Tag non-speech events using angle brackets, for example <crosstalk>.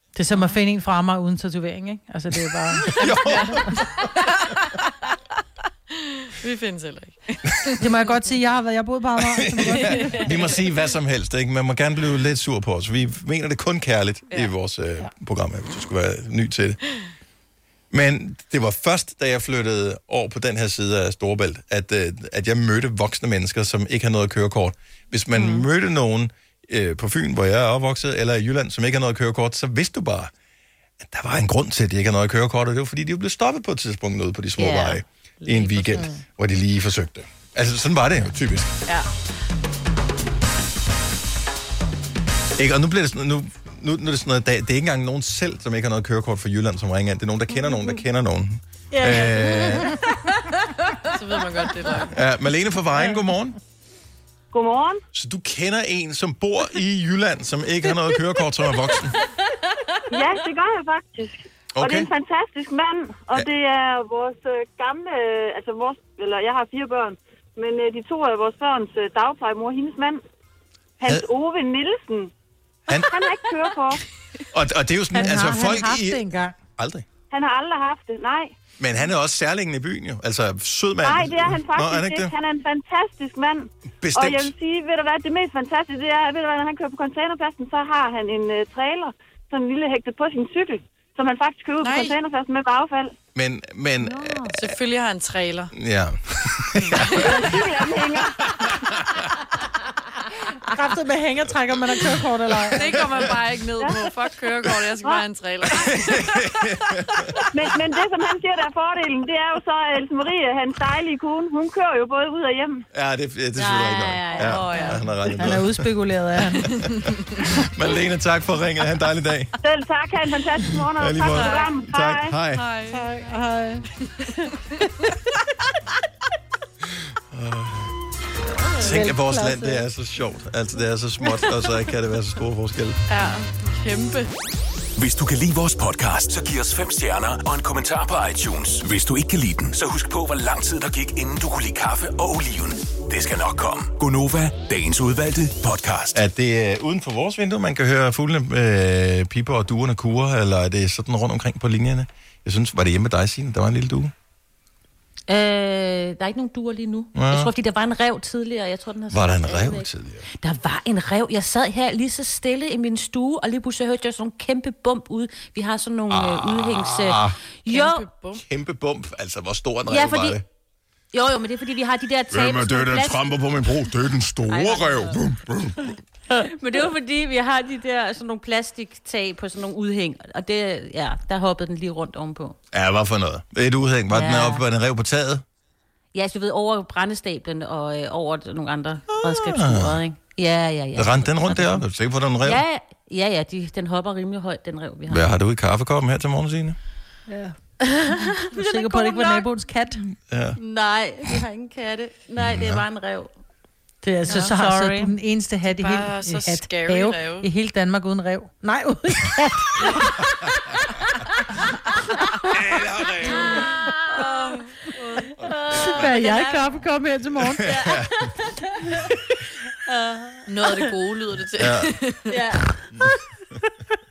Det er som at finde en fra mig uden tatovering, ikke? Altså, det er bare... Jo. Vi findes heller ikke. <laughs> Det må jeg godt sige, jeg har været, jeg har boet på <laughs> Amager. så må jeg Altså, godt- Vi må sige hvad som helst, ikke? Man må gerne blive lidt sur på os. Vi mener det kun kærligt ja. i vores øh, program, her, hvis du skulle være ny til det. Men det var først, da jeg flyttede over på den her side af Storebælt, at, øh, at jeg mødte voksne mennesker, som ikke har noget kørekort. Hvis man mm. mødte nogen øh, på Fyn, hvor jeg er opvokset, eller i Jylland, som ikke har noget kørekort, så vidste du bare, at der var en grund til, at de ikke har noget kørekort, og det var fordi, de blev stoppet på et tidspunkt ude på de små Ja, yeah. veje i en weekend, hvor de lige forsøgte. Altså, sådan var det jo typisk. Ja. Ikke? Og nu bliver det sådan, nu, nu, nu er det sådan noget, det er det er ikke engang nogen selv, som ikke har noget kørekort fra Jylland, som ringer ind. Det er nogen, der kender nogen, der Mm-hmm. kender nogen. Yeah. Øh, Så ved man godt, det er løgn. ja, Malene fra Vejen, godmorgen. Godmorgen. Så du kender en, som bor i Jylland, som ikke har noget kørekort, som er voksen? Ja, det gør jeg faktisk. Okay. Og det Okay. er en fantastisk mand, og Ja. ja. det er vores øh, gamle, øh, altså vores, eller jeg har fire børn, men øh, de to af vores børns øh, dagplejemor, hendes mand, Hans Had- Ove Nielsen, Han, han har ikke kørt på. og, og det er jo sådan, Han altså har, han folk har i... haft det engang. Aldrig. Han har aldrig haft det, nej. Men han er også særlingen i byen jo. Altså, sød mand. Nej, det er han faktisk Nå, er han ikke det? Han er en fantastisk mand. Og Bestemt. jeg vil sige, ved du hvad, det mest fantastiske, det er, ved du hvad, når han kører på containerpladsen, så har han en øh, trailer, sådan en lille hægtet på sin cykel, som han faktisk kører ud på Nej. containerpladsen med på affald. Men, men... Selvfølgelig har han en trailer. øh, Ja. Cykelanhænger. Kræftet med hængertrækker, man har kørekort eller ej. Det går man bare ikke ned på. Fuck kørekort, jeg skal bare have en trailer. Men, men det, som han siger, der er fordelen, det er jo så, at Else Marie, hans dejlige kone, hun kører jo både ud og hjem. Ja, det, det synes jeg ikke nok. Ja, Åh, ja. han har ret i Han er noget. udspekuleret af han. Malene, tak for ringet. Ha' en dejlig dag. Selv <laughs> tak, have en fantastisk morgen, og Ja, lige tak for måde. programmet. Tak. Hej. Hej. Nej. <laughs> Så Tænk, at vores land, det er så sjovt. Altså, det er så småt, og så kan det være så store forskelle. Ja, kæmpe. Hvis du kan lide vores podcast, så giv os fem stjerner og en kommentar på iTunes. Hvis du ikke kan lide den, så husk på, hvor lang tid der gik, inden du kunne lide kaffe og oliven. Det skal nok komme. Gonova, dagens udvalgte podcast. Er det øh, uden for vores vindue, man kan høre fuglene øh, piper og duerne kurer, eller er det sådan rundt omkring på linjerne? Jeg synes, var det hjemme med dig, Signe? Der var en lille due. Øh, der er ikke nogen duer lige nu. Ja. Jeg tror, fordi der var en rev tidligere. og Jeg tror, den har Var der sådan en stadigvæk. rev tidligere? Der var en rev. Jeg sad her lige så stille i min stue, og lige pludselig hørte jeg sådan en kæmpe bump ude. Vi har sådan nogle ah, udhængs... Øh. Jo, Kæmpe bum. Kæmpe bump. Altså, hvor stor en rev Ja, var fordi- det? jo, jo, men det er fordi, vi har de der tabers... med glas. på min bro? Det er den store rev. Bum, bum. Men det var fordi, vi har de der sådan nogle plastiktag på sådan nogle udhæng. Og det, ja, der hoppede den lige rundt ovenpå. Ja, hvad for noget? Et udhæng. Var ja. den Ja. oppe, var den rev på taget? Ja, så du ved, over brændestablen og øh, over nogle andre redskabsmurer, ikke? Ja, ja, ja. Ja. Rendte den rundt deroppe? Er du sikker på, at der er en rev? Ja, ja, ja de, den hopper rimelig højt, den rev, vi har. Hvad har du i kaffekoppen her til morgen, Signe? Jeg er sikker på, at det ikke var naboens kat. Ja. Nej, vi har ingen katte. Nej, det er bare en rev. Det er altså, Nå, så har så sorry. du den eneste hat i Bare hele, så hat, scary have, ræve. i hele Danmark uden rev. Nej, <laughs> uden hat. Hvad er jeg klar for at komme her til morgen? <laughs> Noget af det gode lyder det til. Ja. Ja,